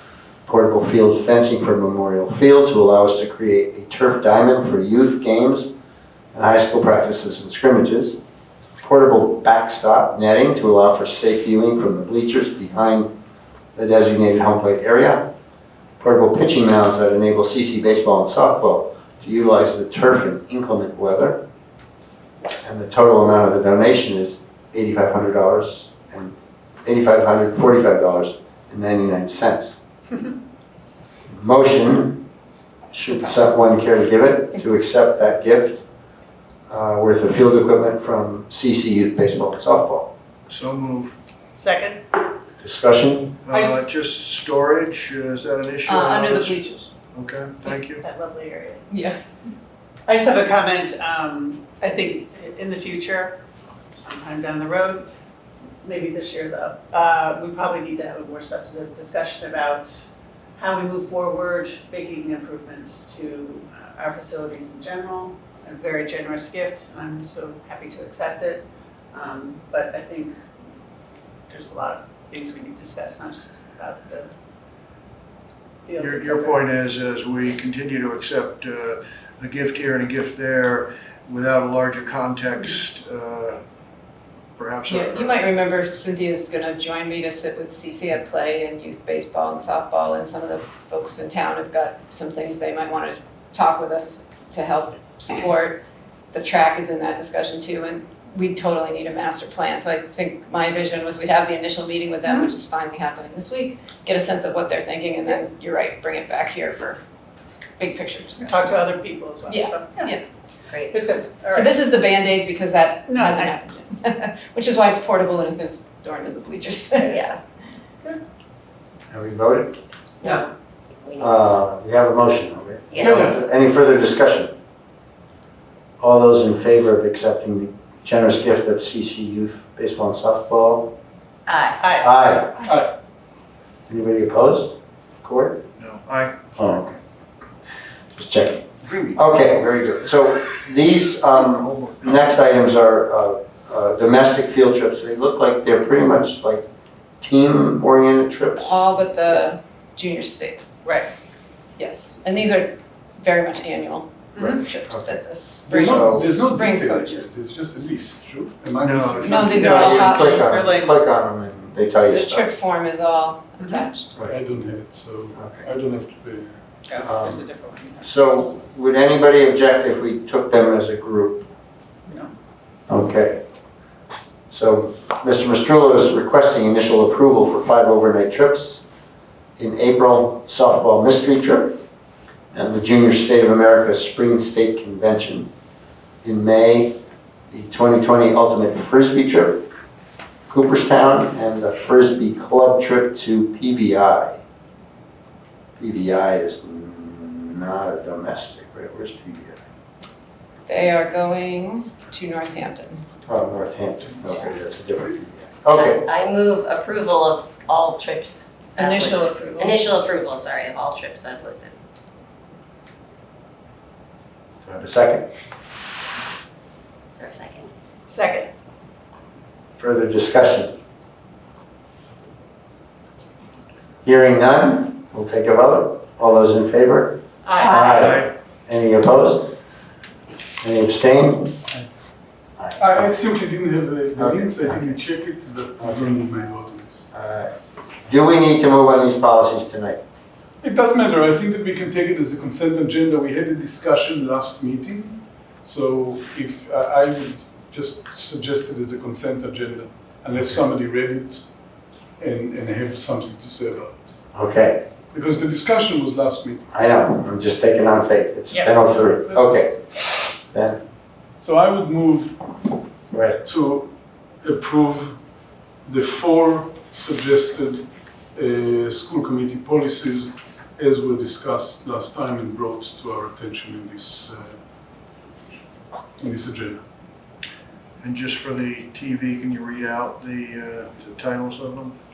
Portable field fencing for Memorial Field to allow us to create a turf diamond for youth games and high school practices and scrimmages. Portable backstop netting to allow for safe viewing from the bleachers behind the designated home plate area. Portable pitching mounds that enable CC baseball and softball to utilize the turf in inclement weather. And the total amount of the donation is eighty-five hundred dollars and eighty-five hundred forty-five dollars and ninety-nine cents. Motion, should someone care to give it, to accept that gift uh, worth of field equipment from CC Youth Baseball and Softball. So move. Second? Discussion? I Uh, just storage, uh, is that an issue? Uh, under the bleachers. Okay, thank you. That lovely area. Yeah. I just have a comment, um, I think in the future, sometime down the road, maybe this year though, uh, we probably need to have a more substantive discussion about how we move forward, making improvements to uh, our facilities in general. A very generous gift, I'm so happy to accept it, um, but I think there's a lot of things we need to discuss, not just about the fields. Your, and your stuff. point is, as we continue to accept uh, a gift here and a gift there without a larger context, uh, perhaps. uh, a- Yeah, you might remember Cynthia's gonna join me to sit with CC at Play and youth baseball and softball, and some of the folks in town have got some things they might wanna talk with us to help support. The track is in that discussion too, and we totally need a master plan, so I think my vision was we'd have the initial meeting with them, which is finally happening this week, get a sense of what they're thinking, and then, you're right, bring it back here for big picture discussion. talk to other people as well. Yeah, so- yeah. Great. It's good, all So right. this is the Band-Aid because that No, hasn't happened yet, which is why it's portable and it's gonna store into the bleachers, Yes. Have we voted? No. Uh, We have a motion, okay? Yes. Any further discussion? All those in favor of accepting the generous gift of CC Youth Baseball and Softball? Aye. Aye. Aye. Aye. Anybody opposed? Court? No, I, Oh, okay. Just checking. Okay, very good. So these, um, Next items are uh, uh, domestic field trips. They look like they're pretty much like team-oriented trips. All but the junior state, Right. yes, and these are very much annual Mm-hmm. Right. trips that the spring, There's no, there's no spring detail, coaches. there's just a list, true? Am I No, missing it's No, something? these are all Yeah, you click optional. on them, Links. Click on them and they tell you The trip stuff. form is all Mm-hmm. attached. I don't have it, so Okay. I don't have to pay. No, there's a different one. So would anybody object if we took them as a group? No. Okay. So Mr. Mastrullo is requesting initial approval for five overnight trips. In April, softball mystery trip and the Junior State of America Spring State Convention. In May, the 2020 Ultimate Frisbee trip, Cooperstown, and the Frisbee Club trip to PBI. PBI is not a domestic, right? Where's PBI? They are going to Northampton. Oh, Northampton, okay, that's a different PBI. Okay, I move approval of all trips as Initial listed. approval. Initial approval, sorry, of all trips as listed. do I have a second? Is there a second? Second. Further discussion? Hearing none, we'll take a vote. All those in favor? Aye. I, Any opposed? Any abstain? I, I Aye. simply didn't have the, the Okay. links, I didn't check it, but I don't need my documents. Alright. Do we need to move on these policies tonight? It does matter, I think that we can take it as a consent agenda, we had a discussion last meeting, so if, I, I would just suggest it as a consent agenda, unless somebody read it and, and have something to say about it. Okay, Because the discussion was last meeting. I know, I'm just taking on faith. It's Yeah. 10:03. Okay, So I would move right. to approve the four suggested uh, school committee policies as were discussed last time and brought to our attention in this, uh, in this agenda. and just for the TV, can you read out the uh, the titles of them?